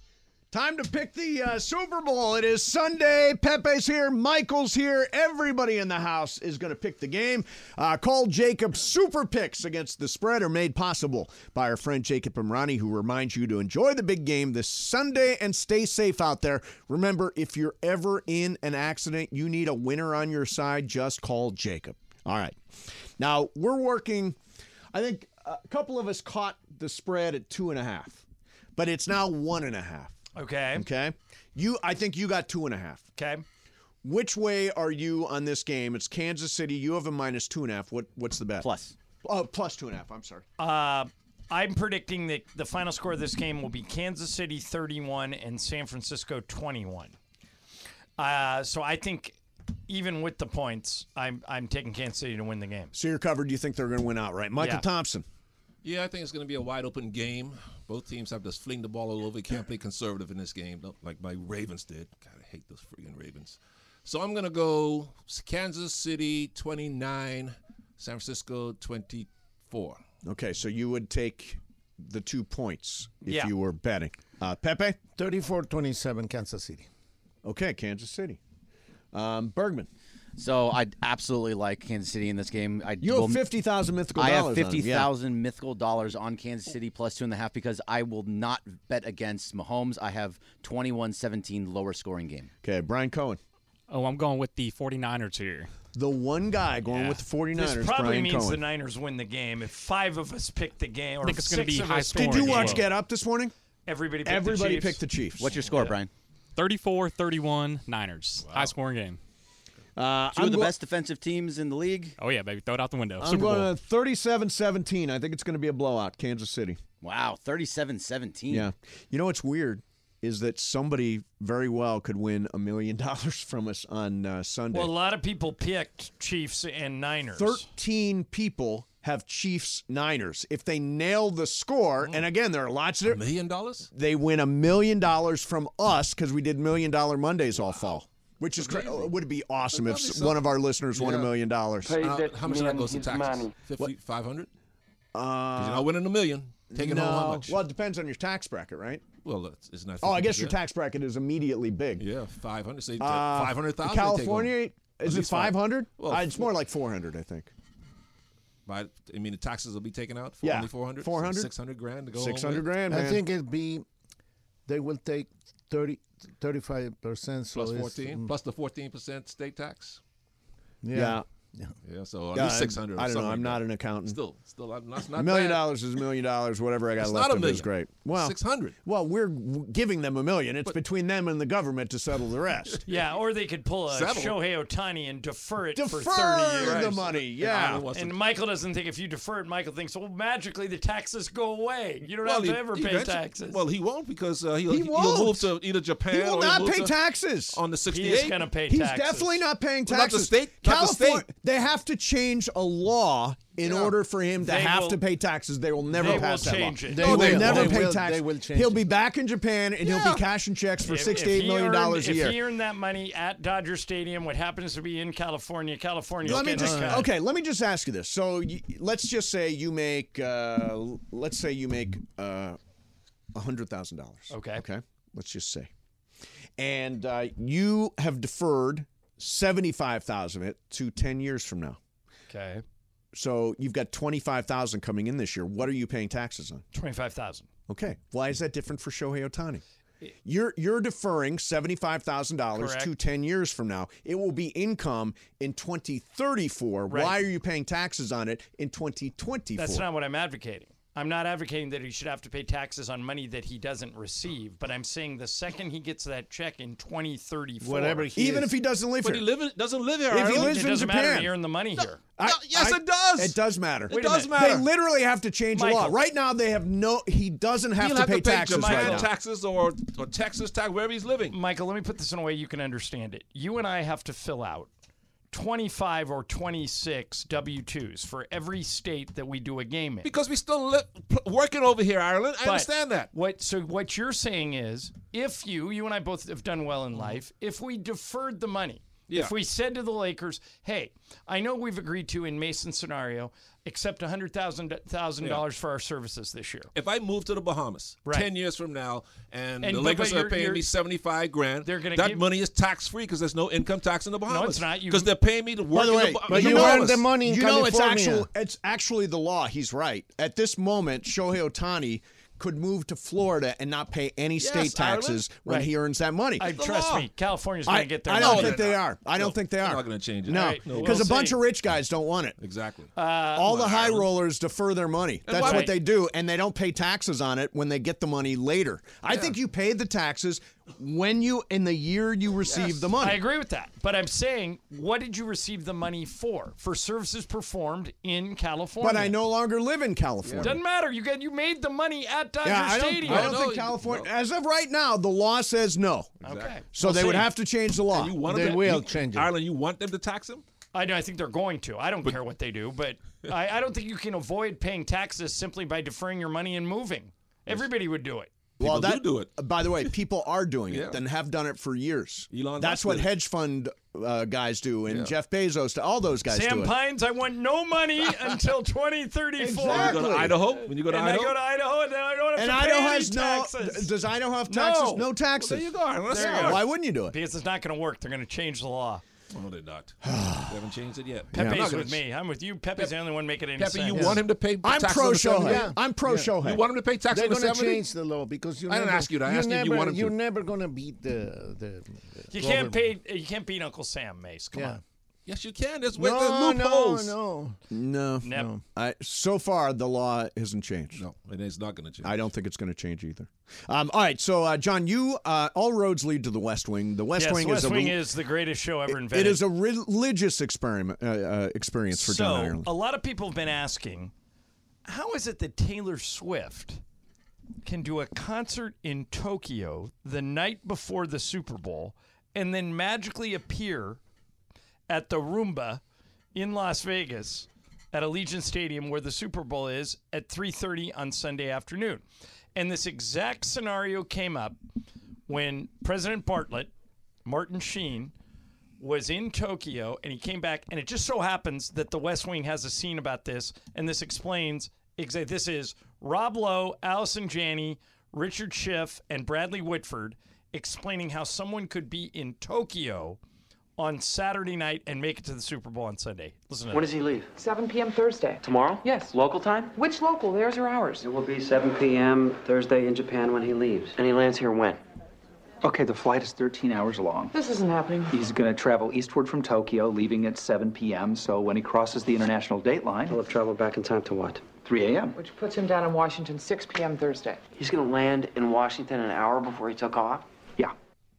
time to pick the uh, Super Bowl. It is Sunday. Pepe's here. Michael's here. Everybody in the house is going to pick the game. Uh, call Jacob Super Picks against the spread are made possible by our friend Jacob Imrani, who reminds you to enjoy the big game this Sunday and stay safe out there. Remember, if you're ever in an accident, you need a winner on your side, just call Jacob. All right. Now, we're working. I think a couple of us caught the spread at two and a half, but it's now one and a half. Okay. Okay. You, I think you got two and a half. Okay. Which way are you on this game? It's Kansas City. You have a minus two and a half. What, what's the bet? Plus. Oh, plus two and a half. I'm sorry. Uh, I'm predicting that the final score of this game will be Kansas City 31 and San Francisco 21. Uh, so I think even with the points, I'm I'm taking Kansas City to win the game. so you're covered. You think they're going to win outright? Michael Yeah. Thompson. Yeah, I think it's going to be a wide open game. Both teams have to fling the ball all over. You can't play conservative in this game, no, like my Ravens did. God, I hate those freaking Ravens. So I'm going to go Kansas City 29, San Francisco 24. Okay. So you would take the two points if Yeah. you were betting. Uh, Pepe. 34 27 Kansas City. Okay. Kansas City. Um, Bergman. So I absolutely like Kansas City in this game. I You will- have 50,000 mythical I dollars. have on him, fifty yeah. thousand mythical dollars on Kansas City plus two and a half because I will not bet against Mahomes. I have 21-17 lower scoring game. Okay. Brian Cohen. Oh, I'm going with the 49ers here. The one guy going with the 49ers, This probably Brian means Cohen. the Niners win the game if five of us pick the game or I think it's going to be high Did scoring you as watch well. Get Up this morning? Everybody picked Everybody the Chiefs. picked the Chiefs. What's your score, Brian? 34 31 Niners. High scoring game. Uh, 2 I'm of the go- best defensive teams in the league. Oh, yeah, baby. Throw it out the window. I'm Super Bowl. going to 37-17. I think it's going to be a blowout, Kansas City. Wow, 37-17. Yeah. You know what's weird is that somebody very well could win a million dollars from us on uh, Sunday. Well, a lot of people picked Chiefs and Niners. 13 people have Chiefs Niners. If they nail the score, and again, there are lots of Million dollars? they win a million dollars from us because we did million dollar Mondays all fall, which is cra- Amazing. it would be awesome if That'd s- be one of our listeners won a Yeah. million dollars. Pay Uh, that how much of that man goes in his taxes? money. 50, 500? Uh, you're not winning a million. Taking home how No, much? well, it depends on your tax bracket, right? Well, it's, it's not. Oh, I guess your 50%. tax bracket is immediately big. Yeah, 500. Say Uh, 500,000. they take home. California is it least five. 500? Well, Uh, it's four- more like 400, I think. By, I mean, the taxes will be taken out for Yeah. only 400? 400? 600 grand to go home with? 600 grand, man. I think it'd be, they will take 30, 35%. So plus it's- mm. 14 plus the 14% state tax yeah. yeah so at Yeah, least 600 or I don't know. something like I'm not that. an accountant. still still I'm not, not a million bad. dollars is a million dollars. Whatever I got It's left not a of it is million. great. Well, 600. Well, we're w- giving them a million. It's between them and the government to settle the rest. Yeah, or they could pull a Settle. Shohei Otani and defer it Defer for 30 years. the money. I Yeah. don't want to- And Michael doesn't think if you defer it, Michael thinks, well, magically the taxes go away. You don't have he- to ever he pay eventually- taxes. well he won't because uh, he'll, He he won't. will move to either japan he or will he'll not move pay to- taxes. on the 68 he is going to pay He's taxes. definitely not paying Well, not the taxes. state- not the state. California, they have to change a law in order for him to They have will- to pay taxes. They will never they will pass that law. change it. They He will will. never They pay will- tax. they will change he'll it. be back in Japan and he'll Yeah. be cashing checks for If- if sixty-eight he million earned- dollars a If he year. earned that money at Dodger Stadium, what happens to be in California, California. Let me just okay. Let me just ask you this. So y let's just say you make uh, l- let's say you make uh, hundred thousand dollars. Okay. Okay. Let's just say, and uh, you have deferred seventy-five thousand of it to ten years from now. Okay. So you've got twenty-five thousand coming in this year. What are you paying taxes on? Twenty-five thousand. Okay. Why is that different for Shohei Otani? You're you're deferring seventy five thousand dollars to Correct. ten years from now. It will be income in twenty thirty four. Why Right. are you paying taxes on it in twenty twenty That's four? not what I'm advocating. I'm not advocating that he should have to pay taxes on money that he doesn't receive, but I'm saying the second he gets that check in 2034, Whatever he Even is. if he doesn't live but he here. live in, doesn't live here If he Ireland. lives it in doesn't matter. if Japan. He earned the money here. No, yes, it does. It does matter. it does minute. matter They literally have to change the law. Michael. Right now, they have no. He doesn't have He'll to pay taxes japan right now. taxes or, or texas tax wherever he's living Michael, let me put this in a way you can understand it. You and I have to fill out 25 or 26 W 2s for every state that we do a game in. because we still li- pl- working over here ireland i But understand that What so what you're saying is if you, you and I both have done well in life, if we deferred the money Mm-hmm. Yeah. If we said to the Lakers, "Hey, I know we've agreed to in Mason's scenario, accept hundred thousand dollars for our services this year," If I move to the Bahamas Right. ten years from now, and, And- the but- Lakers but are you're- paying you're- me seventy five grand, They're gonna that give- money is tax free because there's no income tax in the Bahamas. it's not. You- because they're paying me to work. the way, in the, Bah- but in you earn Bahamas. the money in you know, California. it's actual. It's actually the law. He's right. At this moment, Shohei Otani could move to Florida and not pay any state Ireland. taxes when Right. he earns that money. I trust law. me, California's going to get their I money. don't think they are. I don't think they they're are. not gonna change it. No, Right. because No, we'll a bunch see. of rich guys don't want it. Exactly. All the high Ireland. rollers defer their money. That's why what would- they do, and they don't pay taxes on it when they get the money later. I think you pay the taxes when you in the year you receive the money. I agree with that. But I'm saying, what did you receive the money for? For services performed in California. But I no longer live in California. Doesn't matter. You got you made the money at Dodger Yeah, I don't, Stadium. I don't No, think you- California. no. As of right now, the law says no. okay. So We'll they would see. have to change the law. you want They them to, will you, change it. Ireland. You want them to tax him? I know. I think they're going to. I don't care what they do, but I, I don't think you can avoid paying taxes simply by deferring your money and moving. Everybody would do it. well, People do do it. By the way, people are doing it Yeah. and have done it for years. Elon That's Musk what did it. hedge fund uh, guys do, and Jeff Bezos. do- All those guys Sam do it. Pines, I want no money until 2034. When you go to Exactly. Idaho, when you go to And I Idaho, go to Idaho, and then I don't have and to pay Idaho any has no. taxes. Does Idaho have taxes? No. No taxes. there you go. Ireland. Let's Yeah, go. Why wouldn't you do it? because it's not going to work. They're going to change the law. No, they're not. they haven't changed it yet. I'm not Pepe's gonna with ch- me. I'm with you. Pepe's the only one making any Pepe, sense. you want him to pay I'm taxes pro on the 70? Shohei. Yeah. I'm pro Shohei. You want him to pay taxes They're on the gonna 70? change the law because you. I didn't never, ask you to. I asked you if never, you wanted to. You're never gonna beat the. the, the You can't government. pay. You can't beat Uncle Sam, Mace. Come Yeah. on. Yes, you can. There's, no, there's No, no, loopholes. no. No. Nep. I, so far, the law hasn't changed. no. no, it is not going to change. I don't think it's going to change either. Um, all right, so uh, John, you uh, all roads lead to the West Wing. The West Yes, Wing West is a Wing is the greatest show ever it invented. is a religious experiment uh, uh, experience for John so Ireland. a lot of people have been asking, how is it that Taylor Swift can do a concert in Tokyo the night before the Super Bowl and then magically appear at the Roomba in Las Vegas at Allegiant Stadium where the Super Bowl is at 3:30 on Sunday afternoon. And this exact scenario came up when President Bartlett, Martin Sheen, was in Tokyo and he came back and it just so happens that the West Wing has a scene about this and this explains exactly this is Rob Lowe, Allison Janney, Richard Schiff, and Bradley Whitford explaining how someone could be in Tokyo on Saturday night and make it to the Super Bowl on Sunday. Listen to When this. does he leave? 7 p.m. Thursday. Tomorrow? Yes. Local time? Which local? There's your hours. It will be 7 p.m. Thursday in Japan when he leaves. And he lands here when? Okay, the flight is 13 hours long. This isn't happening. He's going to travel eastward from Tokyo, leaving at 7 p.m. So when he crosses the international date line, He'll have traveled back in time to what? 3 a.m. Which puts him down in Washington 6 p.m. Thursday. He's going to land in Washington an hour before he took off? Yeah.